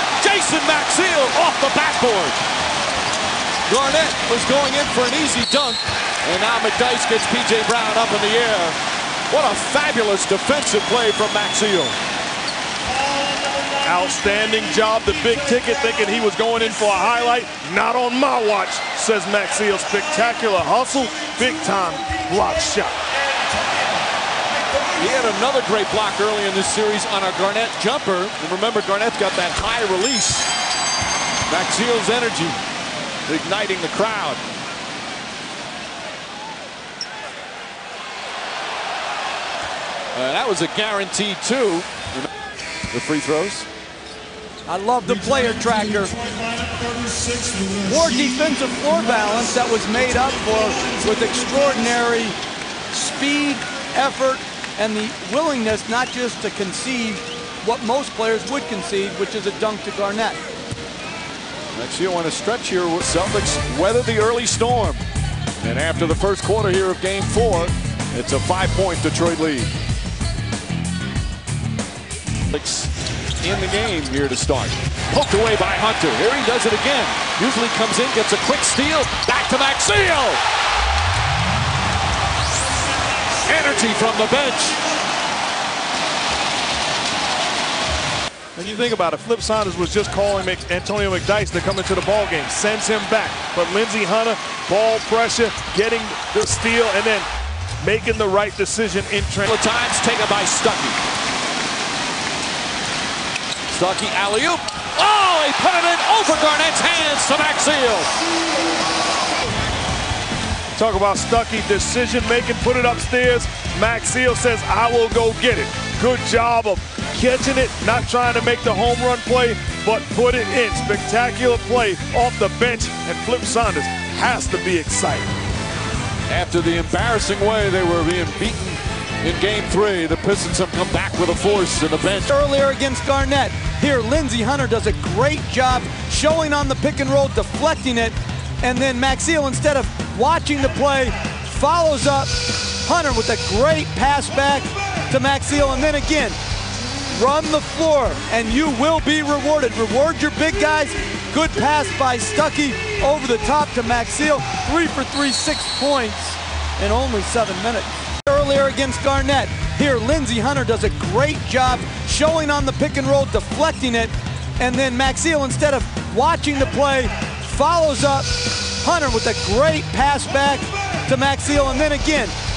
Jason Maxiell off the backboard. Garnett was going in for an easy dunk, and now McDyess gets P.J. Brown up in the air. What a fabulous defensive play from Maxiell. Outstanding job, the big ticket, thinking he was going in for a highlight. Not on my watch, says Maxiell. Spectacular hustle, big time block shot. Another great block early in this series on a Garnett jumper. And remember, Garnett's got that high release. Maxiell's energy igniting the crowd. Uh, that was a guarantee, too. The free throws. I love the player tracker. More defensive floor balance that was made up for with extraordinary speed, effort, and the willingness not just to concede what most players would concede, which is a dunk to Garnett. Maxiell on a stretch here. With Celtics weather the early storm. And after the first quarter here of game four, it's a five-point Detroit lead. In the game here to start. Poked away by Hunter. Here he does it again. Usually comes in, gets a quick steal. Back to Maxiell. Energy from the bench. And you think about it, Flip Saunders was just calling Antonio McDyess to come into the ball game, sends him back. But Lindsey Hunter, ball pressure, getting the steal, and then making the right decision in transition. times taken by Stuckey. Stuckey alley-oop. Oh, he put it in over Garnett's hands to Maxiell. Talk about Stuckey decision making, put it upstairs. Maxiell says, I will go get it. Good job of catching it, not trying to make the home run play, but put it in. Spectacular play off the bench, and Flip Saunders has to be excited. After the embarrassing way they were being beaten in game three, the Pistons have come back with a force in the bench. Earlier against Garnett, here Lindsey Hunter does a great job showing on the pick and roll, deflecting it, and then Maxiell, instead of watching the play, follows up Hunter with a great pass back to Maxiell, and then again, run the floor, and you will be rewarded. Reward your big guys. Good pass by Stuckey over the top to Maxiell. Three for three, six points in only seven minutes. Earlier against Garnett, here Lindsey Hunter does a great job showing on the pick and roll, deflecting it, and then Maxiell, instead of watching the play, follows up Hunter with a great pass back to Maxiell, and then again,